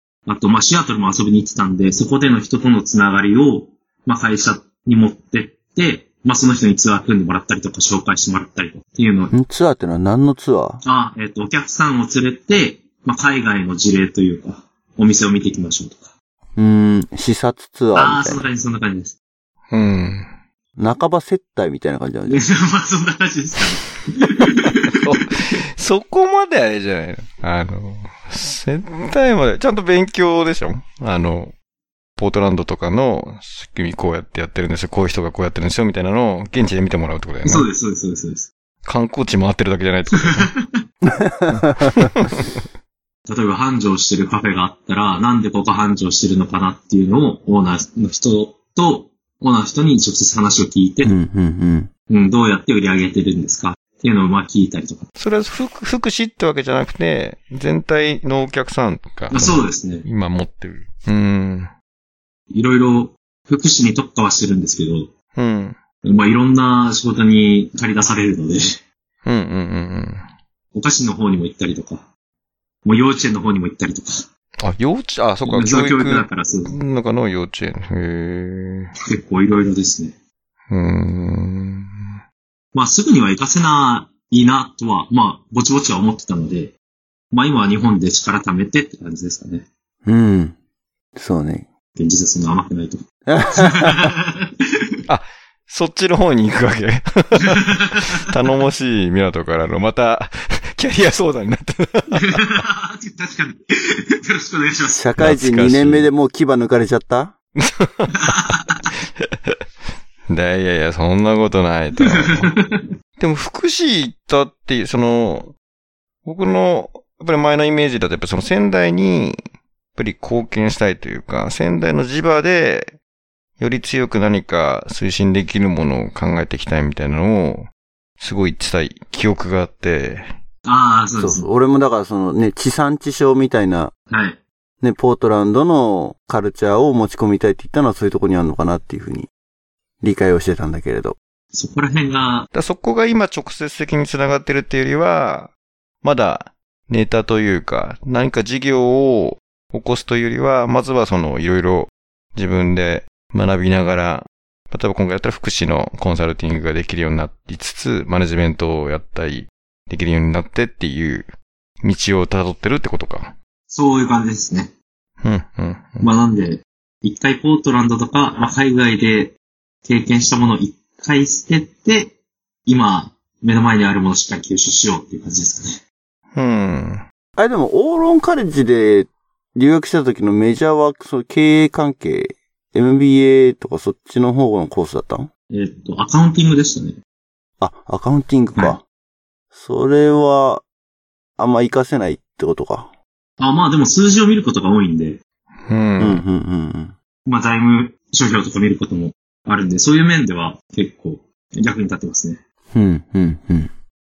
あと、まあ、シアトルも遊びに行ってたんで、そこでの人とのつながりを、まあ、会社に持ってって、まあ、その人にツアー組んでもらったりとか、紹介してもらったりとかっていうのを、んツアーってのは何のツアーあ、えっ、と、お客さんを連れて、まあ、海外の事例というか、お店を見ていきましょうとか。うーん、視察ツあアーあ、みたいそんな感じ、そんな感じです。 うん。な。半ば接待みたいな感じなんでで。まあ、そんな感じですかね。そこまであれじゃないのあの、接待まで、ちゃんと勉強でしょあの、ポートランドとかの仕組みこうやってやってるんですよ。こういう人がこうやってるんですよ。みたいなのを現地で見てもらうってことだよね。そうです、そうです、そうです、そうです。観光地回ってるだけじゃないってことだよね。例えば、繁盛してるカフェがあったら、なんでここ繁盛してるのかなっていうのを、オーナーの人と、オーナーの人に直接話を聞いてうん、、うん、うん、どうやって売り上げてるんですかっていうのをまあ聞いたりとか。 それは福福祉ってわけじゃなくて、全体のお客さんとかまあ、、そうですね。今持ってる。うん。いろいろ福祉に特化はしてるんですけど、うん。まあいろんな仕事に借り出されるので、 うんうんうんお菓子の方にも行ったりとか、もう幼稚園の方にも行ったりとか。うん。あ、幼稚、あ、そっか、そ教う教育だ育からそうの中の幼稚園。へ結構いろいろですね。え。うん。まあすぐには行かせないなとは、まあぼちぼちは思ってたので、まあ今は日本で力貯めてって感じですかね。うん。うん。そうね。現実はそんな甘くな いと。そっちの方に行く わけ。頼もしいミラトからの、また、キャリア相談になった。確かに。よろしくお願いします。社会人懐か2しい年目でもう牙抜かれちゃったいやいやいや、そんなことないと。でも、福祉行ったっていう、その、僕の、やっぱり前のイメージだと、やっぱその仙台に、やっぱり貢献したいというか、仙台の地場で、より強く何か推進できるものを考えていきたいみたいなのを、すごい伝え、記憶があって、ああ、そうそでうすそね。う。俺もだからそのね、地産地消みたいな、はい。ね、ポートランドのカルチャーを持ち込みたいって言ったのはそういうとこにあるのかなっていうふうに理解をしてたんだけれど。そこら辺が、だからそこが今直接的に繋がってるっていうよりは、まだネタというか、何か事業を起こすというよりは、まずはそのいろいろ自分で学びながら、例えば今回だったら福祉のコンサルティングができるようになりつつ、マネジメントをやったり、できるようになってっていう道を辿ってるってことか。そういう感じですね。うん、うん。うんまあなんで、一回ポートランドとか、まあ、海外で経験したものを一回捨てて、今、目の前にあるものをしっかり吸収しようっていう感じですかね。うん。あれでも、オーロンカレッジで留学した時のメジャーは、その経営関係、MBA とかそっちの方のコースだったのえーっ、と、アカウンティングでしたね。あ、アカウンティングか。はそれは、あんま活かせないってことか。あ、まあでも数字を見ることが多いんで、ううん、うん、うんん。、うん。まあ財務諸表とか見ることもあるんで、そういう面では結構役に立ってますね。うん、うん、うん。